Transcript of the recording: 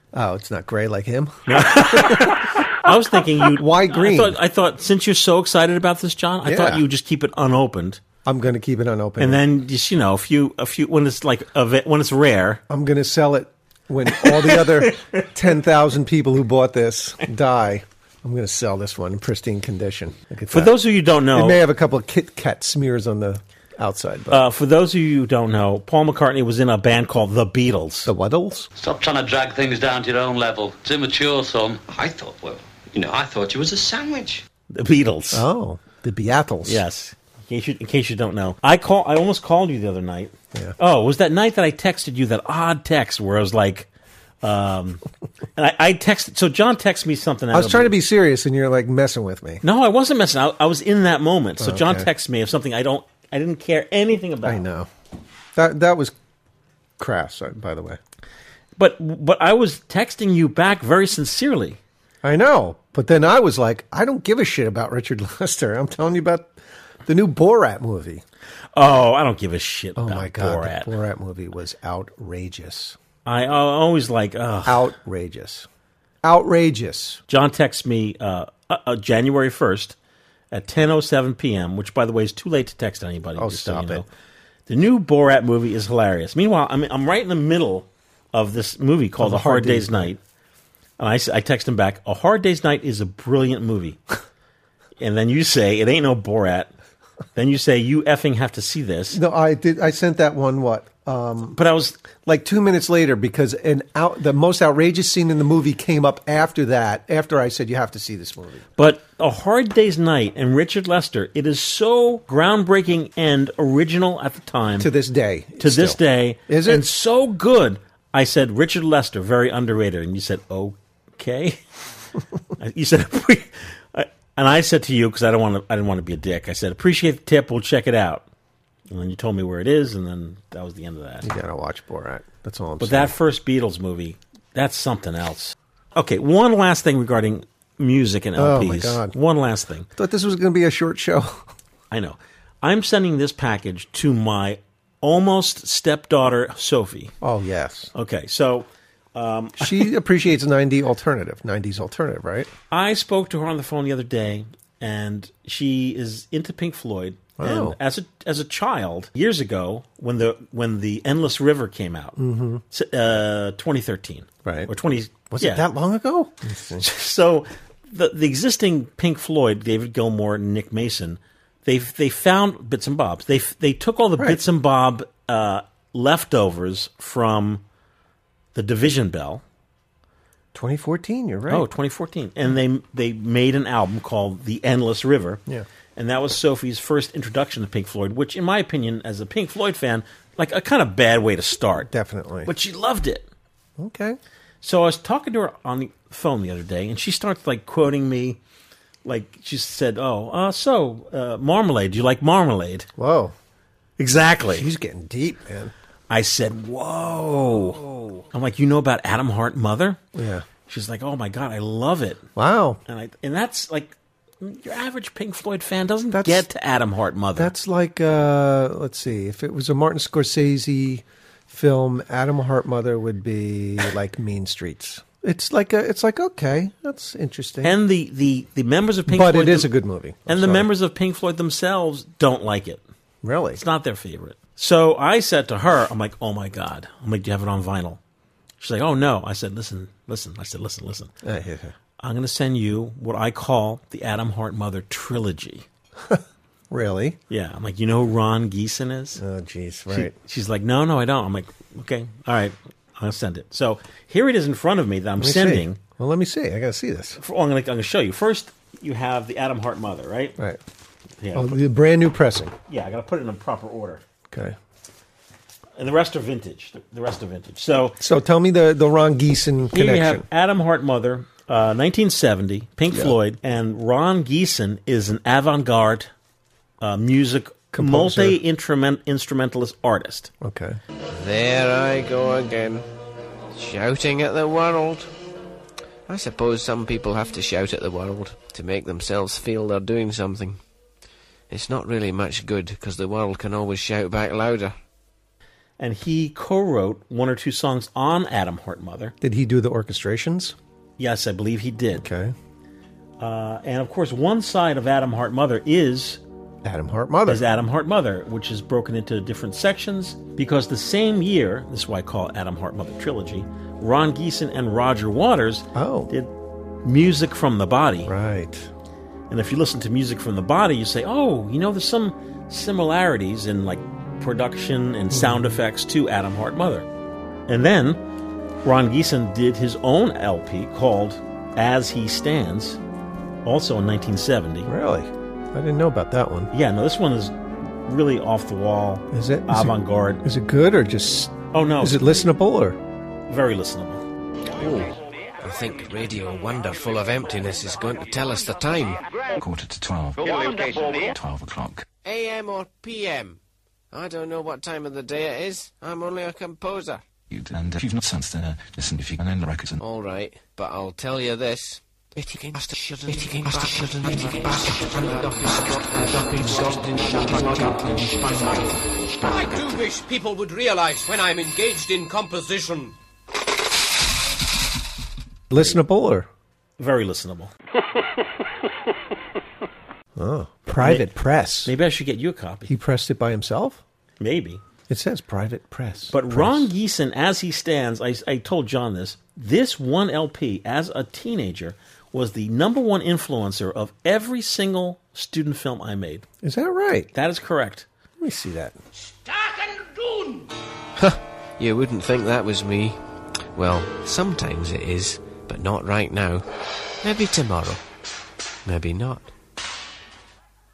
Oh, it's not gray like him. I was thinking you Why green? I thought, I thought since you're so excited about this, John, I Yeah. thought you would just keep it unopened, I'm going to keep it unopened. and then just you know, a few, a few when it's like a, ve- when it's rare, I'm going to sell it when all the other 10,000 people who bought this die. I'm going to sell this one in pristine condition. Look at For that. those of you who don't know, It may have a couple of Kit Kat smears on the outside, but uh, for those of you who don't know, Paul McCartney was in a band called The Beatles. the Wuddles? Stop trying to drag things down to your own level. It's immature, son. I thought, well, you know, I thought you was a sandwich. The Beatles. Oh, the Beatles. Yes. In case, you, in case you don't know, I call. I almost called you the other night. Yeah. Oh, it was that night that I texted you that odd text where I was like, um, and I, I texted. So John texted me something. I was trying to be serious, and you're like messing with me. No, I wasn't messing. I, I was in that moment. So John Oh, Okay. texted me of something I don't. I didn't care anything about. I know. That that was crass, uh, by the way. But but I was texting you back very sincerely. I know. But then I was like, I don't give a shit about Richard Lester. I'm telling you about the new Borat movie. Oh, I don't give a shit Oh about my god, Borat. the Borat movie was outrageous. I, I always like. Ugh. outrageous. Outrageous. John texts me uh, uh, uh, January first at ten oh seven p.m., which by the way is too late to text anybody. Oh, just so stop you know. it. The new Borat movie is hilarious. Meanwhile, I'm I'm right in the middle of this movie called A Hard, Day's, Night, and I s- I text him back. A Hard Day's Night is a brilliant movie, and then you say it ain't no Borat. Then you say you effing have to see this. No, I did. I sent that one. What? Um, but I was like two minutes later because an out the most outrageous scene in the movie came up after that. After I said you have to see this movie. But A Hard Day's Night and Richard Lester, it is so groundbreaking and original at the time. To this day. To this still. day. Is it? And so good. I said, Richard Lester, very underrated. And you said, okay. you said, and I said to you, because I, don't wanna- I didn't want to be a dick, I said, appreciate the tip. We'll check it out. And then you told me where it is, and then that was the end of that. You gotta watch Borat. That's all I'm But saying. that first Beatles movie, that's something else. Okay, one last thing regarding music and Oh, LPs. my God. One last thing. Thought this was going to be a short show. I know. I'm sending this package to my almost stepdaughter Sophie. Oh yes. Okay, so um, she appreciates 90 alternative, 90s alternative, right? I spoke to her on the phone the other day, and she is into Pink Floyd. Wow. And as a as a child, years ago, when the when the Endless River came out, Mhm. s- uh, 2013, right, or 20 Was yeah. it that long ago? so the the existing Pink Floyd, David Gilmour, and Nick Mason, they they found bits and bobs. They they took all the Right. bits and bob uh, leftovers from the Division Bell. 2014, you're right. Oh, 2014. And they they made an album called The Endless River. Yeah. And that was Sophie's first introduction to Pink Floyd, which in my opinion as a Pink Floyd fan, like a kind of bad way to start. Definitely. But she loved it. Okay. So I was talking to her on the phone the other day, and she starts like quoting me, like she said, "Oh, uh, so uh, marmalade? Do you like marmalade?" Whoa, exactly. She's getting deep, man. I said, "Whoa!" I'm like, "You know about Adam Hart, Mother?" Yeah. She's like, "Oh my god, I love it!" Wow. And I and that's like your average Pink Floyd fan doesn't get to Adam Hart, Mother. That's like, uh, let's see, if it was a Martin Scorsese film, Adam Hart Mother would be like Mean Streets. It's like a, it's like okay, that's interesting. and the, the, the members of Pink But Floyd, it is a good movie. I'm and the sorry. members of Pink Floyd themselves don't like it. Really, it's not their favorite. So I said to her, "I'm like, oh my god, I'm like, do you have it on vinyl?" She's like, "Oh no." I said, "Listen, listen." I said, "Listen, listen." Uh, I'm going to send you what I call the Adam Hart Mother trilogy. really? Yeah, I'm like, you know who Ron Geeson is? Oh, jeez, She- right. she's like, no, no, I don't. I'm like, okay, all right, I'll send it. So here it is in front of me that I'm Let me see. sending. Well, let me see. I gotta see this. For- oh, I'm going to show you. First, you have the Adam Hart Mother, right? Right. Yeah, Oh, the brand new pressing. yeah. I got to put it in a proper order, Okay. and the rest are vintage. The- The rest are vintage. So So tell me the the Ron Geeson Here you connection. have Adam Hart Mother, uh, 1970, Pink Yeah. Floyd, and Ron Geeson is an avant-garde uh, music Composer. multi-instrumentalist artist. Okay. There I go again, shouting at the world. I suppose some people have to shout at the world to make themselves feel they're doing something. It's not really much good, because the world can always shout back louder. And he co-wrote one or two songs on Adam Hart Mother. Did he do the orchestrations? Yes, I believe he did. Okay. Uh, and of course, one side of Adam Hart Mother is Adam Hart Mother. Is Adam Hart Mother, which is broken into different sections because the same year, this is why I call it Adam Hart Mother trilogy. Ron Geeson and Roger Waters did music from the body. Right. And if you listen to music from the body, you say, "Oh, you know, there's some similarities in like production and sound effects to Adam Hart Mother." And then Ron Geeson did his own LP called As He Stands, also in 1970. Really? I didn't know about that one. Yeah, no, this one is really off the wall. Is it is it- avant garde? Is it good or just? Oh, no. Is it listenable or? Very listenable. I think Radio Wonder Full of Emptiness is going to tell us the time. Quarter to twelve. Twelve o'clock. AM or PM? I don't know what time of the day it is. I'm only a composer. And if you've not sensed, uh, listen if you can end the records and All right, but I'll tell you this. Mitigate, master, shut and mitigate, master, shut and mitigate, master, shut and I do wish people would realize when I'm engaged in composition. Listenable or? Very listenable. Oh, private press. Maybe I should get you a copy. He pressed it by himself. Maybe. It says private press. But Ron Geeson, as he stands, I, I told John this. This one LP, as a teenager, was the number one influencer of every single student film I made. Is that right? That is correct. Let me see that. Stark and Dune. You wouldn't think that was me. Well, sometimes it is, but not right now. Maybe tomorrow. Maybe not.